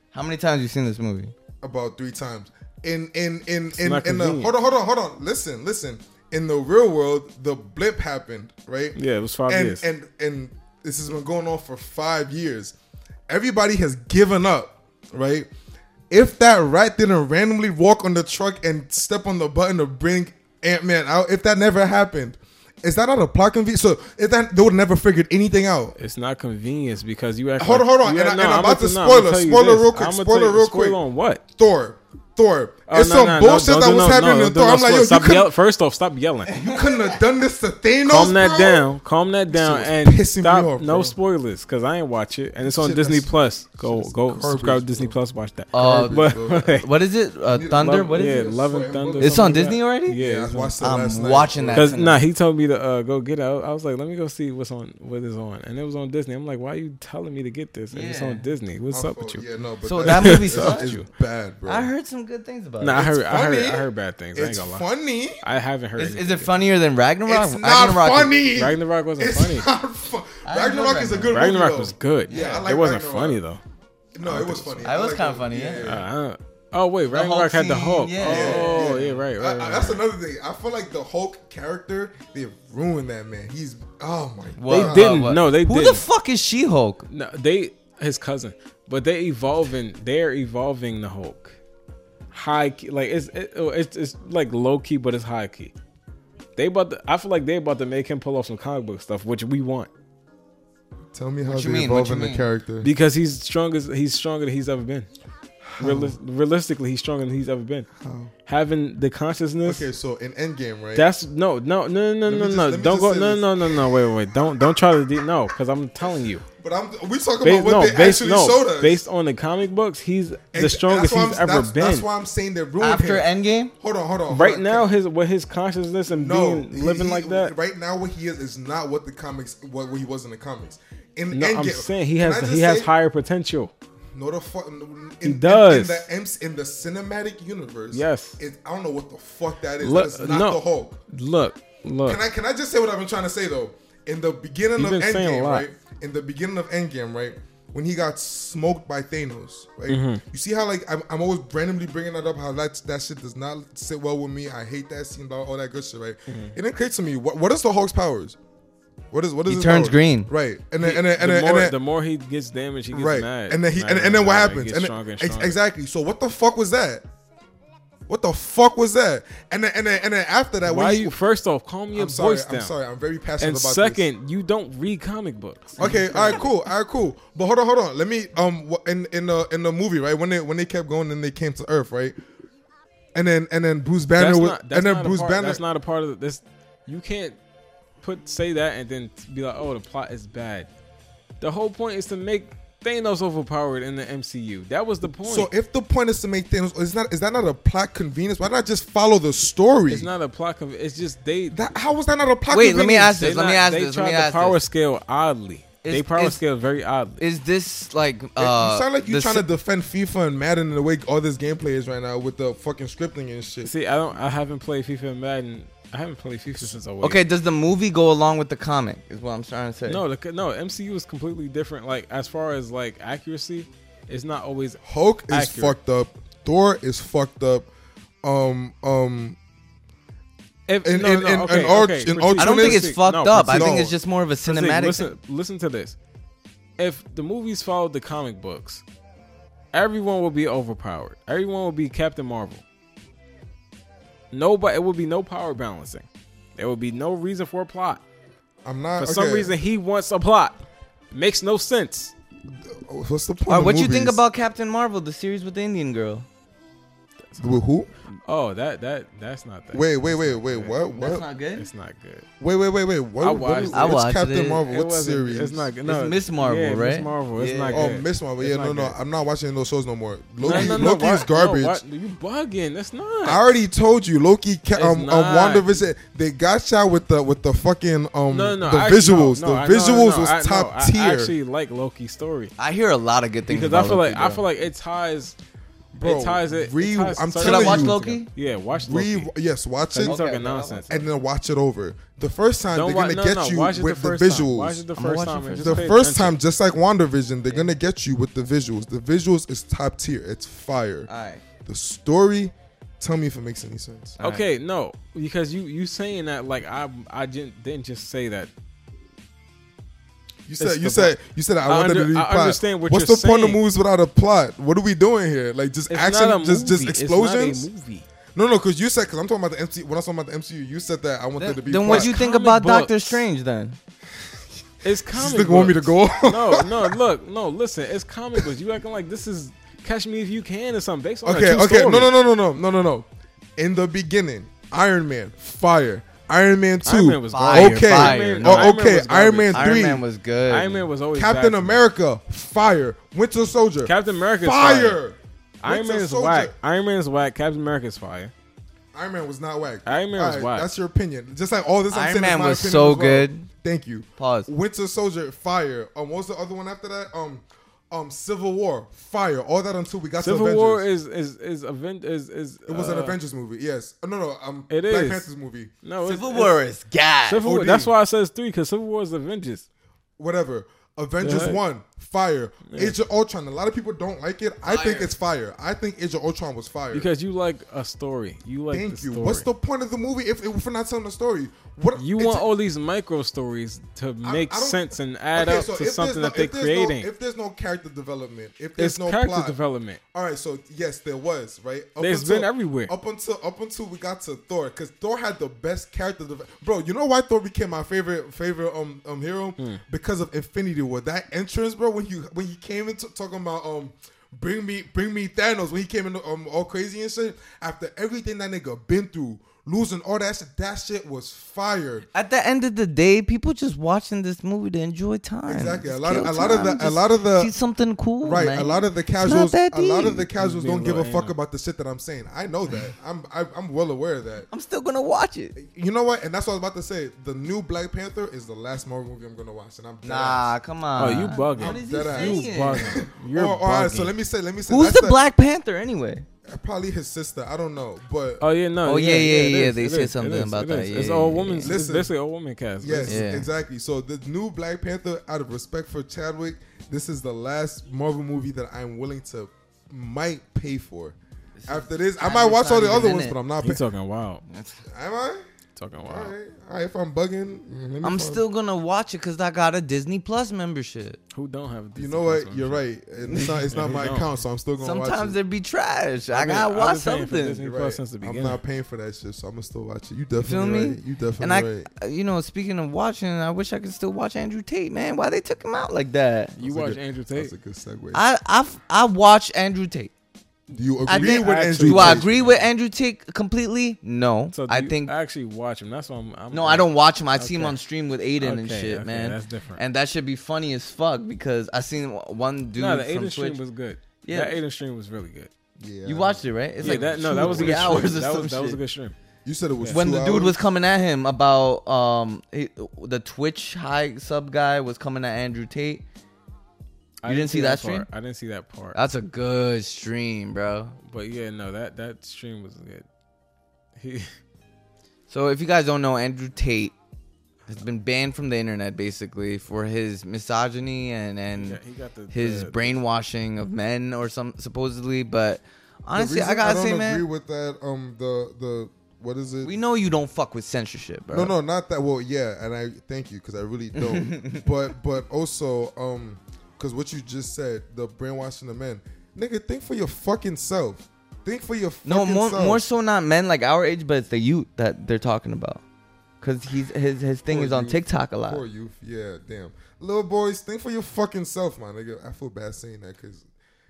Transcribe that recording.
How many times you seen this movie? about three times. In in in in, not in the convenient. hold on hold on hold on listen listen in the real world the blip happened right Yeah, it was five and years. and and this has been going on for five years everybody has given up right if that rat didn't randomly walk on the truck and step on the button to bring Ant Man out if that never happened is that not a plot convenience so if that they would never figured anything out It's not convenience because you act. Hold on, like- hold on, you and act- I- and I'm I'ma about to tell- I'ma spoiler- tell you spoiler this. real quick, I'ma tell spoiler you- real spoil quick. on what? Thor Thor Oh, it's no, some no, no, bullshit don't that do was no- happening no, in don't Thor do I'm like yo you stop couldn't yell- First off, stop yelling. You couldn't have done this to Thanos. Calm that bro. down. Calm that down was and pissing me stop. off, no bro. spoilers because I ain't watch it and it's on Shit, Disney that's- Plus. Go shit, go that's subscribe garbage, to Disney bro. Plus. Watch that. Uh, but bro. What is it? Uh, Thunder? Love- What yeah, is it? Love Sweating and Thunder. bullets. It's on something like Disney that. already? Yeah, Yeah, I it's on- watched it last I'm night. watching that. Cause tonight. nah, he told me to uh, go get it. I, I was like, let me go see what's on, what is on, and it was on Disney. I'm like, why are you telling me to get this? And it's Yeah. on Disney. What's My up fault. with you? Yeah, no, but So that movie sucked? It's bad, bro. I heard some good things about Nah, I it. heard, I heard, funny. I heard bad things. I ain't it's gonna lie. funny. I haven't heard. Is, anything is it good. funnier than Ragnarok? It's not Ragnarok is- funny. Ragnarok wasn't It's funny. not fun. I enjoyed Ragnarok is a good movie. Ragnarok though. was good. Yeah, I Yeah, like it wasn't Ragnarok. funny though. No, it was funny. I was like kinda it. funny, yeah. Uh, I don't- oh wait, Ragnarok had the Hulk. Hulk scene, yeah. Oh yeah, right, I- I- right. right. that's another thing. I feel like the Hulk character they ruined that man. He's oh my god. What- didn't. No, they Who Who didn't. the fuck is She Hulk? No, they his cousin, but they evolving. They're evolving the Hulk. High key, like it's it, oh, it's it's like low key, but it's high key. They about to, I feel like they about to make him pull off some comic book stuff, which we want Tell me how you they mean? What you evolving the mean? character. because he's strongest. He's stronger than he's ever been. Realis- realistically, he's stronger than he's ever been. Having the consciousness. Okay, so in Endgame, right? That's no, no, no, no, me no, just- no. let me Don't just go. say No, this. no, no, no. Wait, wait, wait. Don't, don't try to. De- no, because I'm telling you. but I'm we talking Based, about what no, they based, actually no, showed us. based on the comic books, he's the And that's strongest why he's I'm- ever that's, been. That's why I'm saying they ruined After him. Endgame? Hold on, hold on. hold right on. now, his with his consciousness and no being living he- like that. Right now, what he is is not what the comics, what, what he was in the comics. In no, Endgame, I'm saying he can I has just he has say- higher potential. No, the fuck. In, He in- does. in, the MC in the cinematic universe. Yes. it, I don't know what the fuck that is. Look, That's not no. the Hulk. Look, look. Can I can I just say what I've been trying to say though? In the beginning You've of been saying Endgame, a lot. right? In the beginning of Endgame, right? When he got smoked by Thanos, right? Mm-hmm. You see how like I'm, I'm always randomly bringing that up. How that that shit does not sit well with me. I hate that scene, blah, all that good shit, right? Mm-hmm. It didn't clear to me what what is the Hulk's powers. What is what is He his turns power? green. right? And then and then and the, then, more, and then the more he gets damaged, he gets right? mad. And then he Mad, and, and then mad, what mad, happens? gets And stronger then, and ex- stronger. exactly. So what the fuck was that? What the fuck was that? And then and then and then after that, Why when he- you? First off, calm your I'm sorry. voice down. I'm sorry. I'm very passionate And about this. second, you don't read comic books. Okay, all right, cool, all right, cool. But hold on, hold on. Let me um wh- in in the in the movie right when they when they kept going and they came to Earth right, and then and then Bruce Banner That's was not, that's and not then a Bruce part, Banner That's not a part of the, this. You can't put say that and then be like, oh, the plot is bad. The whole point is to make Thanos overpowered in the MCU. That was the point. So if the point is to make things, is not is that not a plot convenience? Why not just follow the story? it's not a plot. Of, it's just they. that, how was that not a plot? Wait, let me convenience? ask this. they Let me not- ask they this. tried Let me to ask power this. scale oddly. they Is- power is- scale very oddly. Is this like It- uh? you sound like you're the trying si- to defend FIFA and Madden in the way all this gameplay is right now with the fucking scripting and shit. See, I don't. I haven't played FIFA and Madden. I haven't played FIFA since I was Okay, does the movie go along with the comic? Is what I'm trying to say. No, the, no. MCU is completely different. Like as far as like accuracy, it's not always. Hulk is Accurate. fucked up. Thor is fucked up. Um, um, If, In- no, in- no, in- in okay, Ur- okay, in Pratik, Ultra- I don't think it's Pratik, fucked no, up. I Pratik, no. think it's just more of a Pratik, cinematic. Listen, listen to this. If the movies followed the comic books, everyone would be overpowered. Everyone would be Captain Marvel. Nobody. It would be no power balancing. There would be no reason for a plot. I'm not. For some okay, reason, he wants a plot. Makes no sense. oh, what's the point? All right, of Uh, what you think movies? about Captain Marvel, the series with the Indian girl? With who? Oh, that that that's not that. Wait, wait, wait, wait. What? What? good. It's not good. Wait, wait, wait, wait. What? I what- watched what's it. I watched Captain it. Marvel? It What wasn't- series? It's not good. It's No, Miss Marvel, yeah, Miss right? Marvel. It's Yeah. not Oh, good. Miss Marvel. It's Yeah, not no, no. good. I'm not watching those shows no more. No, Loki, no, no, Loki why- is garbage. No, why- you bugging. That's not. I already told you, Loki. Ca- It's um, um, not. WandaVision. They got y'all with the with the fucking um no, no, the I- visuals. no, no, I- the no, visuals no, was I- no, top I- tier. Mm-hmm. I actually like Loki's story I hear a lot of good things because I about feel like Loki, I though. feel like it ties. Bro, it ties it. re- it ties I'm certain- Should I watch you. Loki? Yeah, watch Loki. Re- yes, watch You're it talking okay, nonsense. and then watch it over. The first time Don't they're gonna watch. No, get no, you watch it with the the, first time. Watch visuals. it the I'ma first watch it time. and first. just The pay first attention. time, just like WandaVision, they're gonna get you with the visuals. The visuals is top tier. It's fire. All right. The story, tell me if it makes any sense. All right. Okay, no, because you you saying that like I I didn't didn't just say that. You said you the said you said I I wanted under- to be I plot. understand what What's you're the point of saying. movies without a plot? What are we doing here? Like just It's action, not a just just movie. explosions. It's not a movie. no, no, because you said because I'm talking about the MCU. When I was talking about the MCU, you said that I want there Then, to be. then plot. what do you think Comic about Doctor books. Strange then? It's comic. This nigga want me to books. go. on? no, no, look, no, listen. It's comic books. You acting like this is Catch Me If You Can or something. Based on Okay, a true okay, story. no, no, no, no, no, no, no, no. In the beginning, Iron Man, fire. Iron Man two, Iron Man was Fire, okay, fire. Oh, Iron Man okay. was Iron Man garbage. three, Iron Man was good. Iron Man was always bad for Captain me. America, fire. Winter Soldier, Captain America is fire. fire. Iron Winter Man is Soldier. whack. Iron Man is whack. Captain America is fire. Iron Man was not whack. Iron Man was Alright, whack. That's your opinion. Just like all this, I'm Iron saying is Man my was opinion so as well. good. Thank you. Pause. Winter Soldier, fire. Um, what was the other one after that? Um, um, Civil War, fire. All that until we got Civil to Avengers. War is is is Aven- is is. it was an uh, Avengers movie. Yes. Oh, no, no. Um, It Black is. Panther's movie. No, it's- Civil it's- War is gas. Civil War. OD. That's why I says three because Civil War is Avengers. Whatever. Avengers Yeah. One, fire. Age of Ultron. A lot of people don't like it. I think it's fire. I think Age of Ultron was fire. Because you like a story. You like Thank the you. story. What's the point of the movie if, if we're not telling the story? What you it's- want all these micro stories to make I don't- sense and add Okay, up so if to there's something no- that they're if there's no- creating. if there's no character development, if there's it's no character plot, development. All right, so yes, there was right. Up There's been everywhere. Up until up until we got to Thor, because Thor had the best character. Dev- Bro, you know why Thor became my favorite favorite um um hero Hmm. because of Infinity War. That entrance, bro, when you when he came into talking about um. Bring me, bring me Thanos when he came in um, all crazy and shit. After everything that nigga been through, losing all that shit, that shit was fire. At the end of the day, people just watching this movie to enjoy time. Exactly. A Just lot of- kill a lot of time, the- a just lot of the- see something cool. Right, man. a lot of the It's casuals, not that a lot of deep. the casuals Being don't give a little fuck anal. about the shit that I'm saying. I know that. I'm I, I'm well aware of that. I'm still gonna watch it. You know what? And that's what I was about to say. The new Black Panther is the last Marvel movie I'm gonna watch, and I'm dead Nah, come on. Oh, you bugging. What is he Dead ass. You saying? Bugging. ass. You're Oh, Or, all right, bugging. so let me say, let me say, Who's that's the Black Panther anyway? Probably his sister. I don't know, but Oh yeah, no. Oh, yeah, yeah, it yeah, is, they it said is, it something is, about it that, is. yeah, It's yeah, all yeah. women. It's Listen. basically all women cast. yes, Yeah. exactly. So the new Black Panther, out of respect for Chadwick, this is the last Marvel movie that I'm willing to might pay for. After this, I might Chadwick's watch all not the even other in ones, it. but I'm not. He's Pay- talking wild. Am I? Talking All wild. right, all right. If I'm bugging, mm, let me I'm find- still gonna watch it because I got a Disney Plus membership. Who don't have? a You Disney know Plus what? You're membership? right. It's not. It's not my don't. account, so I'm still gonna Sometimes watch it. it be trash. I been- gotta I've watch been paying for Disney something. You're Plus since the I'm beginning. not paying for that shit, so I'm gonna still watch it. You Feel definitely me? right. You definitely and I, uh, right. you know, speaking of watching, I wish I could still watch Andrew Tate, man. Why they took him out like that? You That's a watch good- Andrew That's Tate. a good segue. I I I watch Andrew Tate. Do you agree I think- with Actually, Andrew? Dude, Do I Tate? agree with Andrew Tate completely? No. So do I you think actually watch him. That's why I'm. I'm no. I don't watch him. I see him Okay. on stream with Aiden and Okay, shit, okay, man. that's different. And that should be funny as fuck because I seen one dude No, the from Aiden Twitch. stream was good. Yeah. Yeah, that Aiden stream was really good. Yeah, you I- watched it, right? It's yeah, like that, no, two that was a three good hours stream. or That some was, that was a shit. good stream. You said it was when two the dude hours? was coming at him about um he, the Twitch high sub guy was coming at Andrew Tate. I You didn't see that stream? part. I didn't see that part. That's a good stream, bro. But yeah, no, that that stream was good. He, So if you guys don't know, Andrew Tate has been banned from the internet basically for his misogyny and and He got- he got the- his the- brainwashing of men or some supposedly. But Mm-hmm. The honestly, reason I gotta don't say, agree man, with that. Um, the the what is it? we know you don't fuck with censorship, bro. No, no, not that. Well, yeah, and I thank you because I really don't. but but also, um, because what you just said, the brainwashing of men, nigga, think for your fucking self. Think for your fucking No, more self. more so not men like our age, but it's the youth that they're talking about. Cause he's his his thing Poor is on youth. TikTok a lot. Poor youth, yeah, damn. Little boys, think for your fucking self, my nigga. I feel bad saying that because